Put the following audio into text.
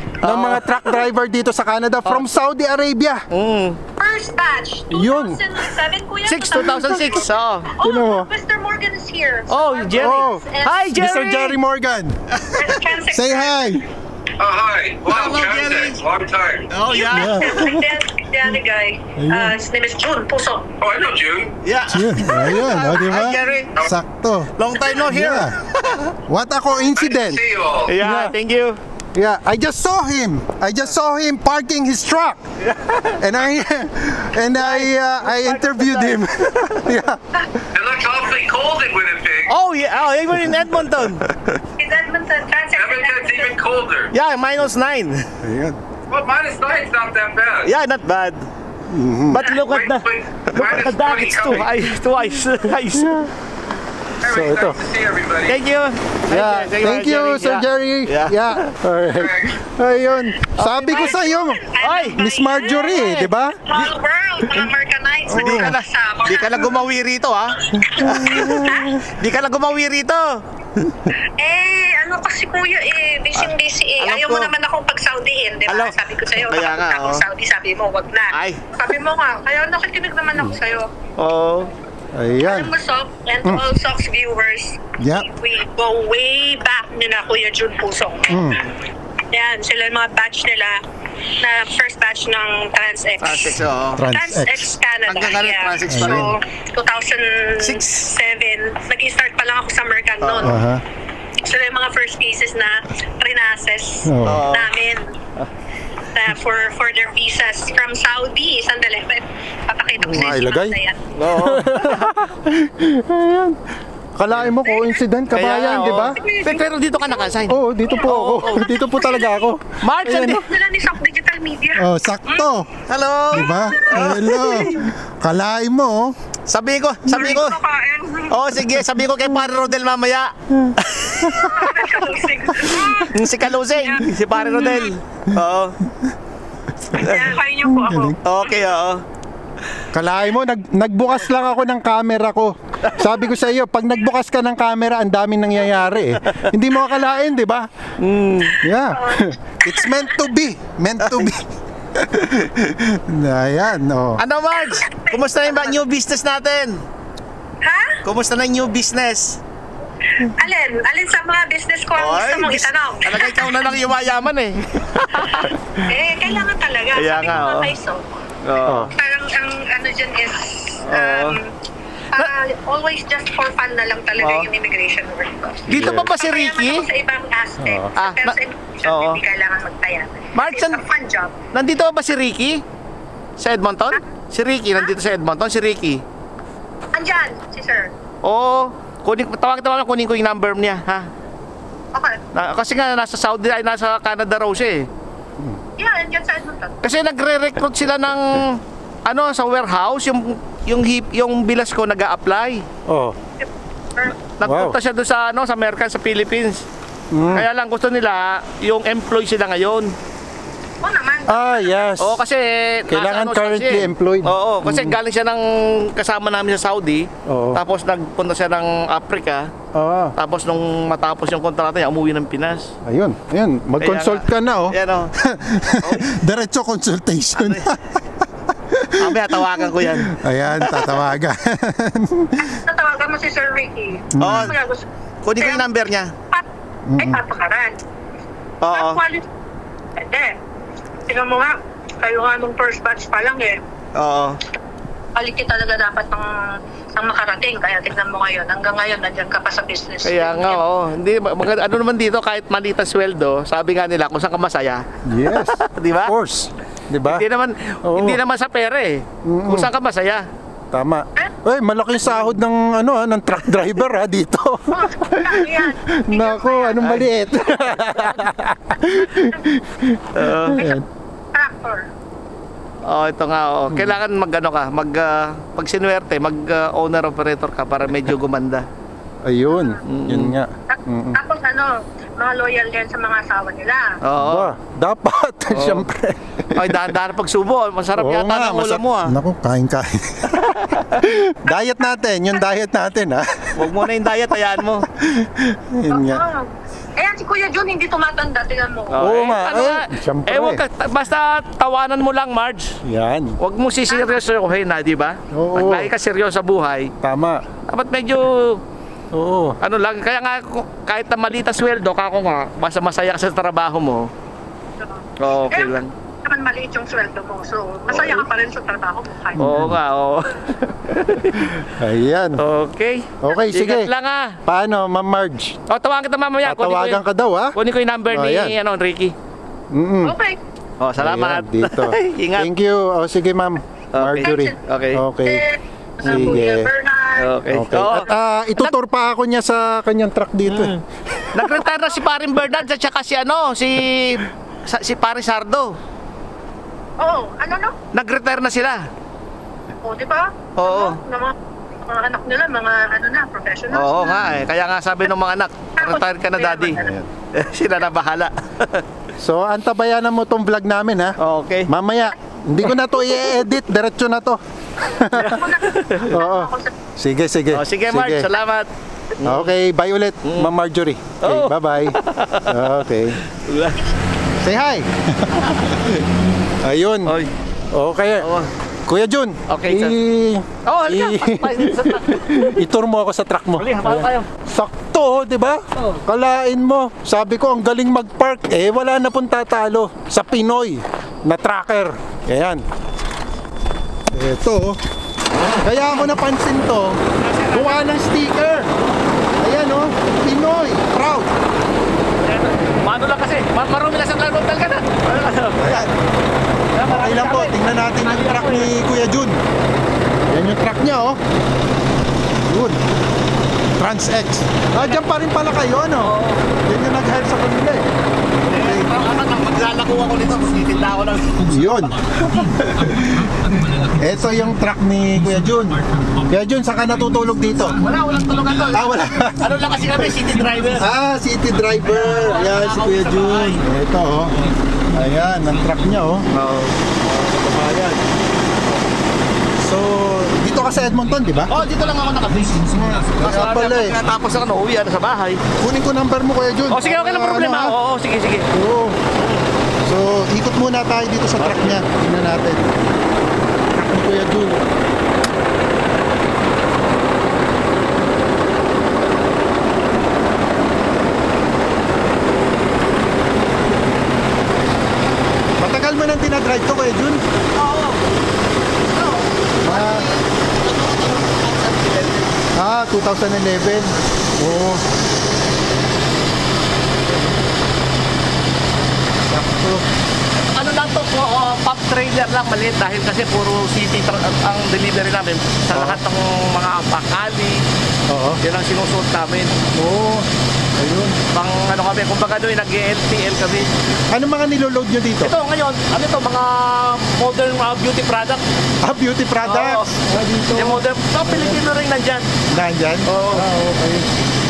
ng mga truck driver dito sa Canada from Saudi Arabia. Mm. First batch. Yun. 2007, kuya? 6, 2006. Oo. Oh, Sino mo? Mr. Morgan is here. Oh, Jerry. Oh. Hi, Jerry! Mr. Jerry Morgan, say hi. Oh, hi. Wow, Hello, Jerry. Transdex. Long time. Oh, yeah. the other guy. Uh, his name is June Puso. Oh, I know June. Yeah. Yun, ayun, o, di ba? Hi, Jerry. Sakto. Long time no here. Yeah. What a coincidence. see you all. Yeah, Yeah. thank you. Yeah, I just saw him. I just saw him parking his truck, and I and I uh, I interviewed him. yeah. It looks awfully cold in Winnipeg. Oh, yeah. Oh, even in Edmonton. He's Edmonton Transit. Edmonton's even colder. Yeah, minus 9. Ayan. Well, minus nine's not that bad. Yeah, not bad. But look at the Wait, wait, look at the minus dark. 20 It's too coming. ice. Too ice. ice. Anyway, So, ito. nice to see everybody. Thank you. Yeah, thank you, Sir Jerry. Yeah. Yeah. Alright. Ayun. Sabi ko sa iyo, Ay, Miss Marjorie, di ba? Small world, mga Americanites. Di ka na, di ka na gumawi rito, ha? di ka na gumawi rito. Eh, ano kasi kuya eh, busy-busy eh. Alam Ayaw mo ko. naman akong pag-Saudihin, di ba? Alam- Sabi ko sa'yo, Kaya nga, akong oh. Saudi, sabi mo, wag na. Ay. Sabi mo nga, kaya nakikinig naman ako sa'yo. Oo. Ayan. Alam mo, Sock, and to all Sock's viewers, Yeah. we go way back nila Kuya Jun Pusong. Mm. Yan, sila yung mga batch nila na first batch ng TransX. Transex, oo. TransX. Canada. Hanggang ngayon, yeah. Transx pa rin. So, 2007, nag-start pa lang ako sa Mercan noon. Aha. Sila yung mga first cases na trinases Oo. namin na for for their visas from Saudi. Sandali, papakita ko sa inyo. ilagay. Oo. Ayan. Kalain mo coincident kabayan, Kaya, di ba? Pero, dito ka nakasign. Oo, dito po ako. Dito po talaga ako. March, Ayan, hindi. oh. Sila ni Sock Digital Media. Oh, sakto. Hello. Di ba? Hello. Kalain mo. Sabi ko, sabi ko. Oh, sige, sabi ko kay Pare Rodel mamaya. Yung si Kalusing, si Pare Rodel. Oo. Kaya niyo po ako. Okay, oo. Kalain mo, nag, nagbukas lang ako ng camera ko. Sabi ko sa iyo, pag nagbukas ka ng camera, ang daming nangyayari eh. Hindi mo akalain, di ba? Yeah. It's meant to be. Meant to be. Ayan, oh. Ano, Marge? Kumusta na yung new business natin? Ha? Kumusta na yung new business? Alin? Alin sa mga business ko ang gusto mong bis- itanong? Talaga ikaw na lang yumayaman eh. Eh, kailangan talaga. Kaya Sabi nga, ko oh. Oo. parang ang ano dyan is um, ah, always just for fun na lang talaga Oo. yung immigration work ko. Dito pa ba si Ricky? ako sa ibang aspect. Ah, pero na- sa immigration, oo. hindi kailangan magtaya. Mark, It's san- a fun job. Nandito ba si Ricky? Sa Edmonton? Si Ricky, nandito sa Edmonton. Si Ricky. Andyan, si sir. Oo. Kunin, tawag tawag kunin ko yung number niya, ha? Okay. Na, kasi nga nasa Saudi ay nasa Canada raw siya eh. Yeah, andyan sa Edmonton. Kasi nagre-recruit sila ng ano sa warehouse yung yung hip, yung bilas ko nag-a-apply. Oh. Or- Nagpunta siya doon sa ano sa American sa Philippines. Mm. Kaya lang gusto nila yung employee sila ngayon. Oo naman. Ah, yes. Oo kasi Kailangan nasa ano currently siya eh. employed. Oo, kasi Mm. galing siya ng kasama namin sa Saudi. Oo. Tapos nagpunta siya ng Africa. Ah, Tapos nung matapos yung kontrata niya, umuwi ng Pinas. ayun. Ayun, mag-consult ka na oh. Yan o. Diretso consultation. Mamaya tawagan ko yan. Ayan, tatawagan. Natawagan mo si Sir Ricky. Oo. Kaya gusto- Kunin ko yung number niya. Pat, ay, patakaran. Oo. At quality. Hindi. Tingnan mo nga, kayo nga nung first batch pa lang eh. Oo. Quality talaga dapat ng, ng makarating. Kaya tingnan mo ngayon, hanggang ngayon, nandiyan ka pa sa business. Kaya nga, oo. Hindi, mag- ano naman dito, kahit maliit ang sweldo, sabi nga nila, kung saan ka masaya. yes. Di ba? Of course. Di ba? Hindi naman, Oo. hindi naman sa pera eh. Kung saan ka masaya. Tama. Uy, malaking sahod ng ano ah, ng truck driver ha dito. Laki yan. Nako, anong maliit. Ayan. Tractor. Oh, ito nga, oh. Kailangan mag ano ka, mag ah, pag sinuwerte, mag ah, owner operator ka para medyo gumanda. Ayun, yun nga. Mm-mm. Tapos ano, mga loyal din sa mga asawa nila. Oo. Ba, dapat, syempre. Ay, dahan-dahan pagsubo. Masarap Oo yata nga, ng ulam mo ah. Naku, kain-kain. diet natin, yung diet natin ha. Huwag mo na yung diet, hayaan mo. Yun nga. Oo. Ayan, si Kuya Jun hindi tumatanda. Tingnan mo. Oo eh, nga, ano eh, nga, siyempre. Eh, wag ka, basta tawanan mo lang, Marge. Yan, Huwag mo siseryosohin na, di ba? Oo. Pag lagi ka seryoso sa buhay, tama. dapat medyo, Oo. ano lang, kaya nga, kahit na malita sweldo, kako nga, basta masaya ka sa trabaho mo, okay Eh, lang. naman maliit yung sweldo mo. So, masaya ka pa rin sa trabaho mo. Kahit Oo nga, oo. Ayan. okay. Okay, sige. Ingat lang ah. Paano, Ma'am Marge? O, tawagan kita mamaya. Kunin ko Tatawagan yung- ka daw ha? Kunin ko yung number Oh, ni, ano, Ricky. Mm-mm. Okay. Oh, salamat. Ayan, dito. Ingat. Thank you. O sige, Ma'am. Marjorie. Okay. Okay. Eh, ano, Sige. Okay. Okay. Oo. At ah, itutur pa ako niya sa kanyang truck dito. eh. Nag-retire na si Parin Bernard at saka si ano, si sa- si Parin Sardo. Oo, ano no? Nag-retire na sila. O, di ba? Oo. Ano, mga, mga anak nila, mga ano na, professionals. Oo na. nga eh. Kaya nga sabi ng mga anak, retire ka na daddy. Sila na bahala. So, antabayanan mo tong vlog namin ha. okay. Mamaya, hindi ko na to i-edit. Diretso na to. Oo. Sige, sige. Oh, sige, Mark. Salamat. Okay, bye ulit, Ma'am Marjorie. Okay, Oo. bye-bye. Okay. Say hi. Ayun. Oy. Okay. Oo. Kuya Jun. Okay, sir. i- Oh, halika. i-. I-tour mo ako sa truck mo. Halika, tayo. Sakto, di ba? Oo. Kalain mo. Sabi ko, ang galing mag-park. Eh, wala na pong tatalo sa Pinoy na tracker. Ayan. Ito. Kaya ako napansin to. Gawa ng sticker. Ayan, oh. Pinoy. Proud. Mano lang kasi. Ma- Marumi lang sa kalbong ka na. Ayan. Okay lang po. Tingnan natin yung truck ni Kuya Jun. Yan yung truck niya, oh. Yun. Trans X. Ah, dyan pa rin pala kayo, ano? Yan yung nag-hire sa kanila, eh. Maglalako ako nito. Titinda ako ng... Yun. Ito yung truck ni Kuya Jun. Kuya Jun, saan ka natutulog dito? Wala, walang tulungan to. Ah, wala. Ano lang kasi kami, city driver. ah, city driver. Ayan, si Kuya Jun. Ito, oh. Ayan, ang truck niya, oh. Oo. Ayan. So, dito ka sa Edmonton, di ba? Oh, dito lang ako nakabase. Kaya pala, eh. Tapos ako na uwi ano, sa bahay. Kunin ko number mo, Kuya Jun. Oh, sige, okay lang Para, problema. ano, ha? Oo, sige, sige. Oo. So, ikot muna tayo dito sa truck niya. Tingnan natin. Truck ni Kuya Jun. Matagal mo nang tinadrive to, Kuya Jun? Oo. Ah, ah 2011. Oo. Sakto. Ano lang to po, oh, pop trailer lang maliit dahil kasi puro city ang, delivery namin sa lahat ng mga bakali. Oo. Yan ang sinusuot namin. Oo. Ayun. Pang ano kami, kumbaga doon nag-LTL kami. Ano mga niloload nyo dito? Ito ngayon, ano to, mga modern uh, beauty product. Ah, beauty products. Oo. Ah, dito. Yung modern, mga Pilipino rin nandyan. Nandyan? Oo. Ah, okay.